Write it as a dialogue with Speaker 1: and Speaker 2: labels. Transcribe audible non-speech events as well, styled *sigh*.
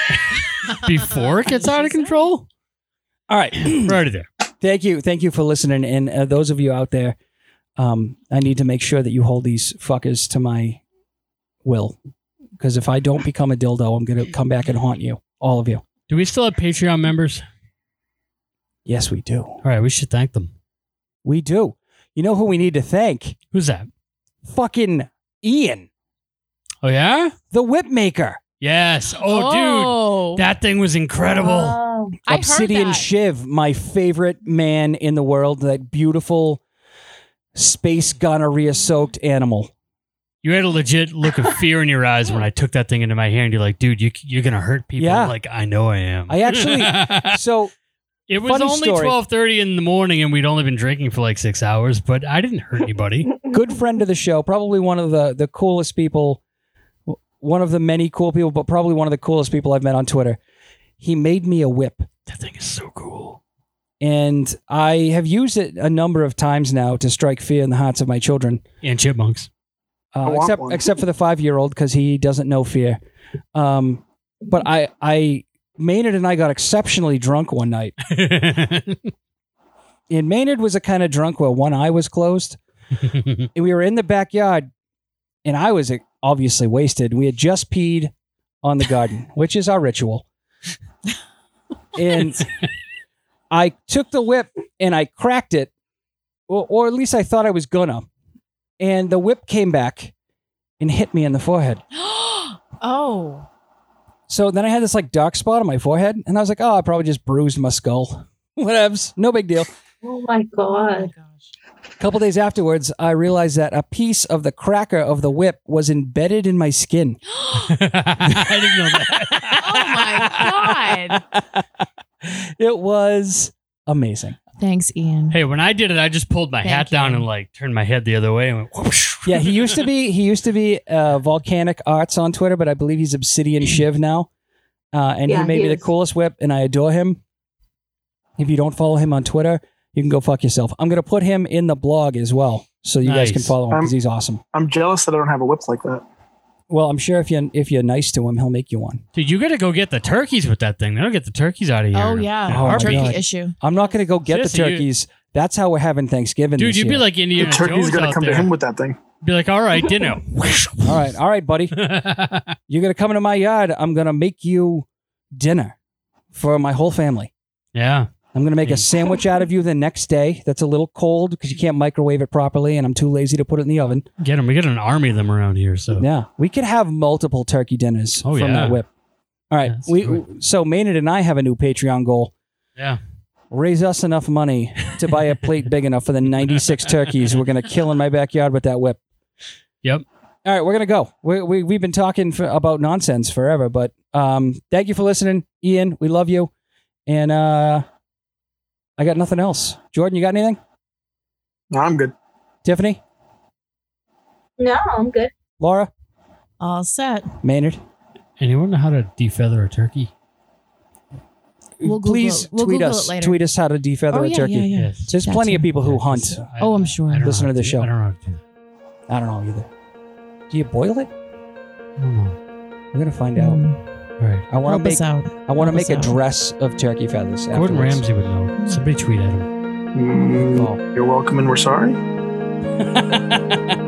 Speaker 1: Before it gets out of control?
Speaker 2: All right. *clears throat*
Speaker 1: Right there.
Speaker 2: thank you thank you for listening and uh, those of you out there um, i need to make sure that you hold these fuckers to my will because if i don't become a dildo i'm going to come back and haunt you all of you
Speaker 1: Do we still have Patreon members?
Speaker 2: yes we do
Speaker 1: All right, we should thank them.
Speaker 2: we do you know who we need to thank
Speaker 1: Who's that?
Speaker 2: fucking ian
Speaker 1: Oh yeah?
Speaker 2: the whip maker
Speaker 1: Yes. Oh, dude. That thing was incredible.
Speaker 3: Oh,
Speaker 4: I heard
Speaker 2: obsidian
Speaker 4: that.
Speaker 2: shiv my favorite man in the world that beautiful space gonorrhea soaked
Speaker 4: *laughs*
Speaker 2: animal
Speaker 1: You had a legit look of fear in your eyes when I took that thing into my hand. You're like, dude, you, you're gonna hurt people.
Speaker 2: Yeah.
Speaker 1: Like I know I am.
Speaker 2: I actually- so
Speaker 1: *laughs* it was
Speaker 2: funny
Speaker 1: only
Speaker 2: story.
Speaker 1: twelve thirty in the morning, and we'd only been drinking for like six hours, but I didn't hurt anybody.
Speaker 2: good friend of the show, probably one of the the coolest people, w- one of the many cool people, but probably one of the coolest people I've met on Twitter. He made me a whip,
Speaker 1: that thing is so cool.
Speaker 2: and I have used it a number of times now to strike fear in the hearts of my children.
Speaker 1: And chipmunks. *laughs*
Speaker 5: I
Speaker 2: Uh,
Speaker 5: want
Speaker 2: except
Speaker 5: one.
Speaker 2: except for the five year old because he doesn't know fear. Um, but I I Maynard and I got exceptionally drunk one night, and Maynard was a kind of drunk where one eye was closed. and we were in the backyard, and I was like, obviously wasted. We had just peed on the garden,
Speaker 5: *laughs*
Speaker 2: which is our ritual.
Speaker 5: *laughs*
Speaker 2: And I took the whip and I cracked it, or, or at least I thought I was gonna. And the whip came back and hit me in the forehead.
Speaker 4: *gasps* oh.
Speaker 2: So then I had this like dark spot on my forehead, and I was like, oh, I probably just bruised my skull. *laughs* Whatevs, no big deal.
Speaker 3: oh my
Speaker 4: Oh my
Speaker 3: god.
Speaker 4: gosh. *gasps*
Speaker 2: couple days afterwards, I realized that a piece of the cracker of the whip was embedded in my
Speaker 3: *laughs*
Speaker 2: skin.
Speaker 1: I didn't know
Speaker 4: *laughs*
Speaker 1: that.
Speaker 4: Oh my
Speaker 2: *laughs*
Speaker 4: god.
Speaker 2: It was amazing.
Speaker 4: Thanks, Ian.
Speaker 1: Hey, when I did it, I just pulled my
Speaker 4: Thank
Speaker 1: hat down
Speaker 4: you.
Speaker 1: and like turned my head the other way and went. Whoosh.
Speaker 2: Yeah, he used to be he used to be uh, Volcanic Arts on Twitter, but I believe he's
Speaker 3: *clears throat*
Speaker 2: Obsidian Shiv now. Uh, and
Speaker 3: Yeah,
Speaker 2: he made
Speaker 3: he
Speaker 2: me
Speaker 3: is.
Speaker 2: the coolest whip, and I adore him. If you don't follow him on Twitter, you can go fuck yourself. I'm gonna put him in the blog as well, so you guys can
Speaker 1: Nice.
Speaker 2: follow him because
Speaker 5: Um,
Speaker 2: he's awesome.
Speaker 5: I'm jealous that I don't have a whip like that.
Speaker 2: Well, I'm sure if you if you're nice to him, he'll make you one.
Speaker 1: *laughs* Dude, you gotta go get the turkeys with that thing. They don't get the turkeys out of here.
Speaker 4: Oh
Speaker 1: In
Speaker 4: yeah.
Speaker 2: Oh,
Speaker 1: our
Speaker 2: my
Speaker 4: turkey
Speaker 2: God.
Speaker 4: issue.
Speaker 2: I'm not gonna go get
Speaker 1: Seriously,
Speaker 2: the
Speaker 1: you-
Speaker 2: turkeys. That's how we're having Thanksgiving.
Speaker 1: Dude,
Speaker 2: this
Speaker 1: you'd be
Speaker 2: year.
Speaker 1: like
Speaker 5: The
Speaker 1: Indiana
Speaker 5: turkey's
Speaker 1: Jones
Speaker 5: gonna
Speaker 1: out
Speaker 5: come
Speaker 1: there.
Speaker 5: to him with that thing.
Speaker 1: Be like, all right,
Speaker 5: *laughs*
Speaker 1: dinner.
Speaker 2: All right, all right, buddy. You're gonna come into my yard. I'm gonna make you dinner for my whole family.
Speaker 1: *laughs* yeah.
Speaker 2: I'm gonna make a
Speaker 1: Mm.
Speaker 2: sandwich out of you the next day. That's a little cold because you can't microwave it properly, and I'm too lazy to put it in the oven.
Speaker 1: Get them. We got an army of them around here. So
Speaker 2: Yeah, we could have multiple turkey dinners
Speaker 1: Oh,
Speaker 2: from
Speaker 1: yeah.
Speaker 2: that whip. All right,
Speaker 1: Yeah, that's
Speaker 2: we
Speaker 1: good.
Speaker 2: so Maynard and I have a new Patreon goal:
Speaker 1: yeah.
Speaker 2: raise us enough money to buy a plate big enough for the 96 turkeys we're gonna kill in my backyard with that whip.
Speaker 1: Yep.
Speaker 2: All right, we're gonna go. We, we we've been talking for, about nonsense forever, but um, thank you for listening, Ian. We love you, and uh, I got nothing else. Jordan, you got anything?
Speaker 5: No, I'm good.
Speaker 2: Tiffany,
Speaker 3: No, I'm good. *laughs*
Speaker 2: Laura,
Speaker 4: All set.
Speaker 2: Maynard.
Speaker 1: Anyone know how to defeather a turkey?
Speaker 4: We'll Google
Speaker 2: please
Speaker 4: it. We'll
Speaker 2: tweet
Speaker 4: Google
Speaker 2: us.
Speaker 4: it later.
Speaker 2: Tweet us how to defeather
Speaker 4: Oh,
Speaker 2: a
Speaker 4: yeah,
Speaker 2: turkey.
Speaker 4: yeah, yeah.
Speaker 1: Yes.
Speaker 2: There's plenty of
Speaker 4: That's-
Speaker 2: people who hunt.
Speaker 4: Oh, I'm sure.
Speaker 1: uh, I don't know
Speaker 2: Listen
Speaker 1: how
Speaker 2: to the
Speaker 1: do-
Speaker 2: show.
Speaker 1: I don't know how to do that.
Speaker 2: I don't know either. Do you boil it?
Speaker 1: I don't know.
Speaker 2: We're gonna find out.
Speaker 4: Mm.
Speaker 1: All right.
Speaker 2: I want
Speaker 4: Help
Speaker 2: to make
Speaker 4: us out.
Speaker 2: I want to
Speaker 4: Help
Speaker 2: make
Speaker 4: us
Speaker 2: a
Speaker 4: out.
Speaker 2: dress of turkey feathers.
Speaker 1: Gordon
Speaker 2: afterwards.
Speaker 1: Ramsay would know. Somebody tweet at him.
Speaker 5: Mm,
Speaker 2: Good call.
Speaker 5: You're welcome, and we're sorry.